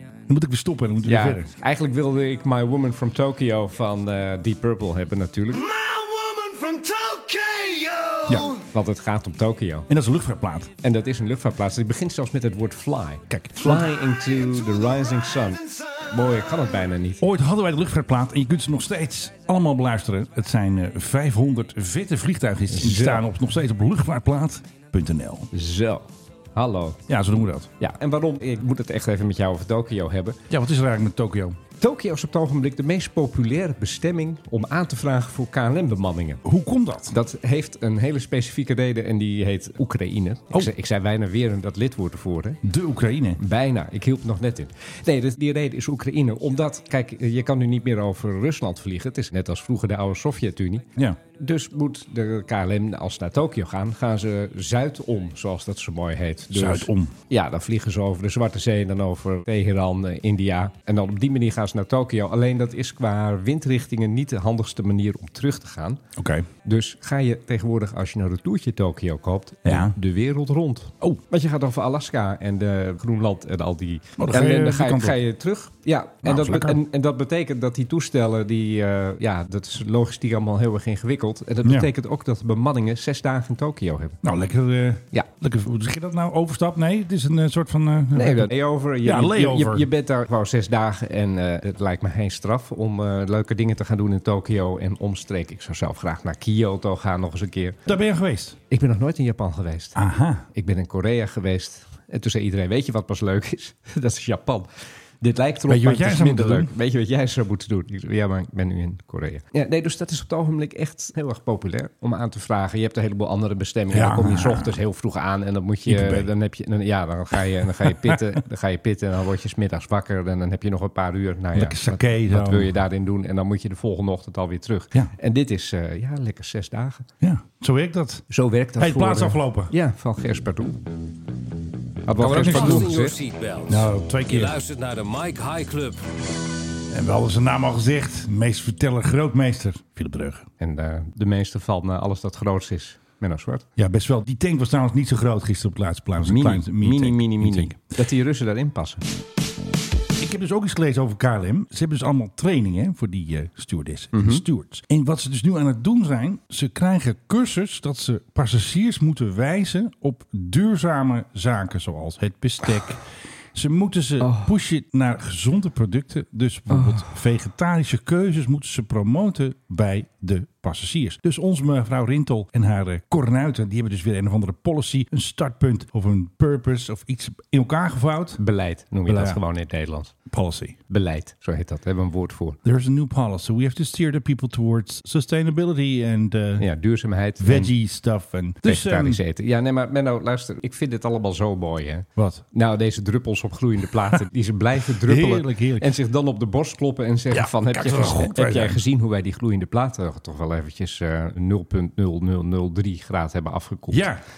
moet ik weer stoppen en dan moeten we Ja, weer verder. eigenlijk wilde ik My Woman from Tokyo van eh, Deep Purple hebben natuurlijk. Nou. woman from Tokyo! Ja, want het gaat om Tokyo. En dat is een luchtvaartplaat. En dat is een luchtvaartplaats. Het begint zelfs met het woord fly. Kijk, Fly into the rising sun. Mooi, ik kan het bijna niet. ooit hadden wij de luchtvaartplaat en je kunt ze nog steeds allemaal beluisteren. Het zijn eh, 500 vette vliegtuigen die Zo. staan op, nog steeds op luchtvaartplaat.nl. Zo. Hallo. Ja, zo doen we dat. Ja, en waarom? Ik moet het echt even met jou over Tokio hebben. Ja, wat is er eigenlijk met Tokio? Tokio is op het ogenblik de meest populaire bestemming om aan te vragen voor KLM-bemanningen. Hoe komt dat? Dat heeft een hele specifieke reden en die heet Oekraïne. Oh. Ik, zei, ik zei bijna weer een dat lidwoord ervoor, hè? De Oekraïne. Bijna, ik hielp nog net in. Nee, dus die reden is Oekraïne. Omdat, kijk, je kan nu niet meer over Rusland vliegen. Het is net als vroeger de oude Sovjet-Unie. Ja. Dus moet de KLM, als ze naar Tokio gaan, gaan ze zuidom, zoals dat zo mooi heet. Dus, Zuidom. Ja, dan vliegen ze over de Zwarte Zee, dan over Teheran, eh, India. En dan op die manier gaan ze naar Tokio. Alleen dat is qua windrichtingen niet de handigste manier om terug te gaan. Oké. Dus ga je tegenwoordig, als je nou een toertje Tokio koopt, Ja. de wereld rond. Oh. Want je gaat over Alaska en eh, Groenland en al die... dan en ga je die ga, je, kant op. ga je terug. Ja, en, dat dat is be- Nou, lekker. en, en dat betekent dat die toestellen, die, eh, ja, dat is logistiek allemaal heel erg ingewikkeld. En dat Ja. betekent ook dat de bemanningen zes dagen in Tokio hebben. Nou, lekker. eh, Ja. lekker. Hoe zeg je dat nou? Overstap? Nee, het is een eh, soort van. eh, Nee, dat layover. Je, Ja, je- layover. Je, je bent daar gewoon zes dagen en eh, het lijkt me geen straf om eh, leuke dingen te gaan doen in Tokio en omstreek. Ik zou zelf graag naar Kyoto gaan nog eens een keer. Daar ben je geweest. Ik ben nog nooit in Japan geweest. Aha. Ik ben in Korea geweest. En toen zei iedereen, weet je wat pas leuk is? dat is Japan. Dit lijkt erop, Weet je maar wat het jij is zou minder moeten leuk. Weet je wat jij zou moeten doen? Ik zei, ja, maar ik ben nu in Korea. Ja, nee, dus dat is op het ogenblik echt heel erg populair om aan te vragen. Je hebt een heleboel andere bestemmingen. Ja. Dan kom je 's ochtends heel vroeg aan en dan moet je... IPB. Dan, heb je dan, ja, dan ga, je, dan, ga je pitten, dan ga je pitten en dan word je 's middags wakker. En dan heb je nog een paar uur. Nou ja, Lekker sake wat, wat zo. wil je daarin doen? En dan moet je de volgende ochtend alweer terug. Ja. En dit is, eh, ja, lekker zes dagen. Ja, zo werkt dat. Zo werkt dat Hey, voor... plaats eh, aflopen. ja, van Gerspardoel. Had wel Kan we er ook niks aan Gerspardoel doen, Fasten your gezegd. seatbelts. Nou, twee Je keer. luistert naar de Mike High Club. En we hadden zijn naam al gezegd. Meester verteller, grootmeester. Philip Dreugen. En eh, de meeste van eh, alles dat grootst is. Menno Zwart. Ja, best wel. Die tank was trouwens niet zo groot gisteren op de laatste plaats. Mini, Klein- mini, mini, tank. mini, tank. Dat die Russen daarin passen. Ik heb dus ook iets gelezen over KLM. Ze hebben dus allemaal training hè, voor die eh, stewardessen en stewards. En wat ze dus nu aan het doen zijn, ze krijgen cursus dat ze passagiers moeten wijzen op duurzame zaken zoals het bestek. Ze moeten ze pushen naar gezonde producten. Dus bijvoorbeeld vegetarische keuzes moeten ze promoten bij de passagiers. Dus onze mevrouw Rintel en haar eh, kornuiten, die hebben dus weer een of andere policy, een startpunt of een purpose of iets in elkaar gevouwd. Beleid noem je Beleid. dat gewoon in het Nederlands. Policy. Beleid, zo heet dat. Daar hebben we een woord voor. There's a new policy. We have to steer the people towards sustainability and eh, Ja, duurzaamheid. en veggie stuff. En, dus ehm, Vegetarisch eten. Ja, nee, maar Menno, luister. Ik vind dit allemaal zo mooi, hè. wat? Nou, deze druppels op gloeiende platen, die ze blijven druppelen. Heerlijk, heerlijk. En zich dan op de borst kloppen en zeggen Ja, van... Heb, kijk, je dat is gezien- goed, heb wij jij zijn." gezien hoe wij die gloeiende platen toch wel eventjes eh 0.0003 graad hebben afgekoeld? Ja,